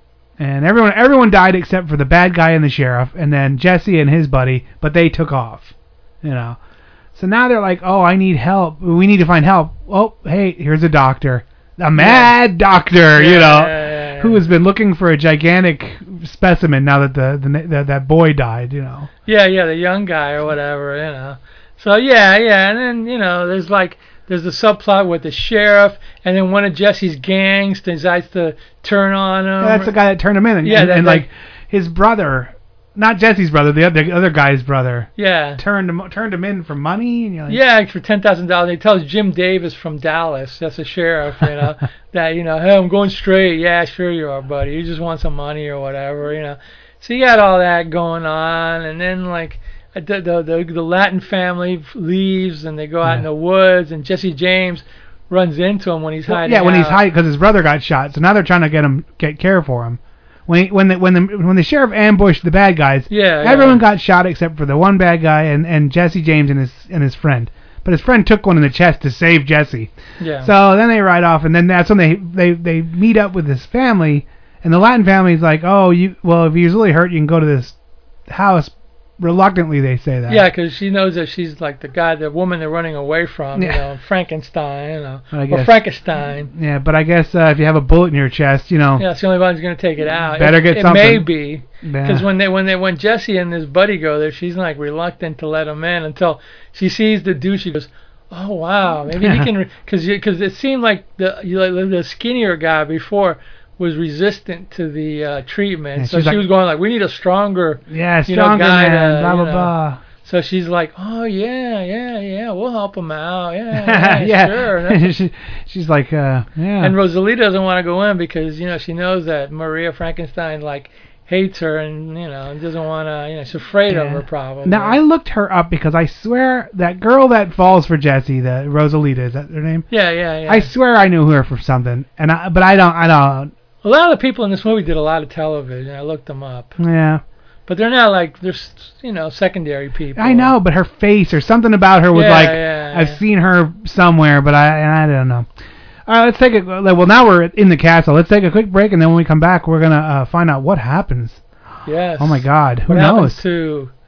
And everyone everyone died except for the bad guy and the sheriff and then Jesse and his buddy, but they took off, you know. So now they're like, "Oh, I need help. We need to find help." Oh, hey, here's a doctor. A mad doctor, you know who has been looking for a gigantic specimen now that the, the, na- that that boy died, you know. Yeah, yeah, the young guy or whatever, you know. So yeah, yeah, and then you know, there's like there's the subplot with the sheriff, and then one of Jesse's gangs decides to turn on him. Yeah, that's the guy that turned him in. And, Um, Yeah, and, that, and, like like- his brother, not Jesse's brother, the other, the other guy's brother, Yeah. turned him turned him in for money. And you're like, Yeah, for ten thousand dollars, he tells Jim Davis from Dallas, that's the sheriff, you know, that you know, hey, I'm going straight. Yeah, sure you are, buddy. You just want some money or whatever, you know. So you got all that going on, and then like uh, the the the, the Latin family leaves, and they go out in the woods, and Jesse James runs into him when he's Well, hiding. yeah, when he's out. hiding because his brother got shot, so now they're trying to get him get care for him. When he, when the when the when the sheriff ambushed the bad guys, Yeah, yeah. everyone got shot except for the one bad guy and and Jesse James and his and his friend. But his friend took one in the chest to save Jesse. Yeah. So then they ride off, and then that's when they they they meet up with his family, and the Latin family's like, oh, you well, if he's really hurt, you can go to this house. Reluctantly, they say that. Yeah, 'cause she knows that she's like the guy, the woman they're running away from, you Yeah. know, Frankenstein, you know, I or guess. Frankenstein. Yeah, but I guess uh, if you have a bullet in your chest, you know. Yeah, it's the only one who's going to take it out. Mm-hmm. Better it, get it something. may be Yeah. because when they when they when Jesse and his buddy go there, she's like reluctant to let him in until she sees the dude. She goes, "Oh wow, maybe he can." Because because it seemed like the you like, the skinnier guy before was resistant to the uh, treatment, Yeah, so she's she like- was going like, "We need a stronger, Yeah, you know, stronger guy man, to, blah you blah know." blah. So she's like, "Oh yeah, yeah, yeah, we'll help him out. Yeah, yeah, sure." She- she's like, uh, yeah. And Rosalie doesn't want to go in because you know she knows that Maria Frankenstein like hates her and you know doesn't want to. You know she's afraid of Yeah. her probably. now I looked her up because I swear that girl that falls for Jesse, the Rosalita, is that her name? yeah, yeah, yeah. I swear I knew her from something, and I but I don't, I don't. A lot of the people in this movie did a lot of television. I looked them up, Yeah, but they're not like they're s- you know secondary people. I know, but her face or something about her was Yeah, like yeah, I've yeah. seen her somewhere, but I and I don't know. All right, let's take a well. Now we're in the castle. Let's take a quick break, and then when we come back, we're gonna uh, find out what happens. Yes. Oh my God, who What happens knows? to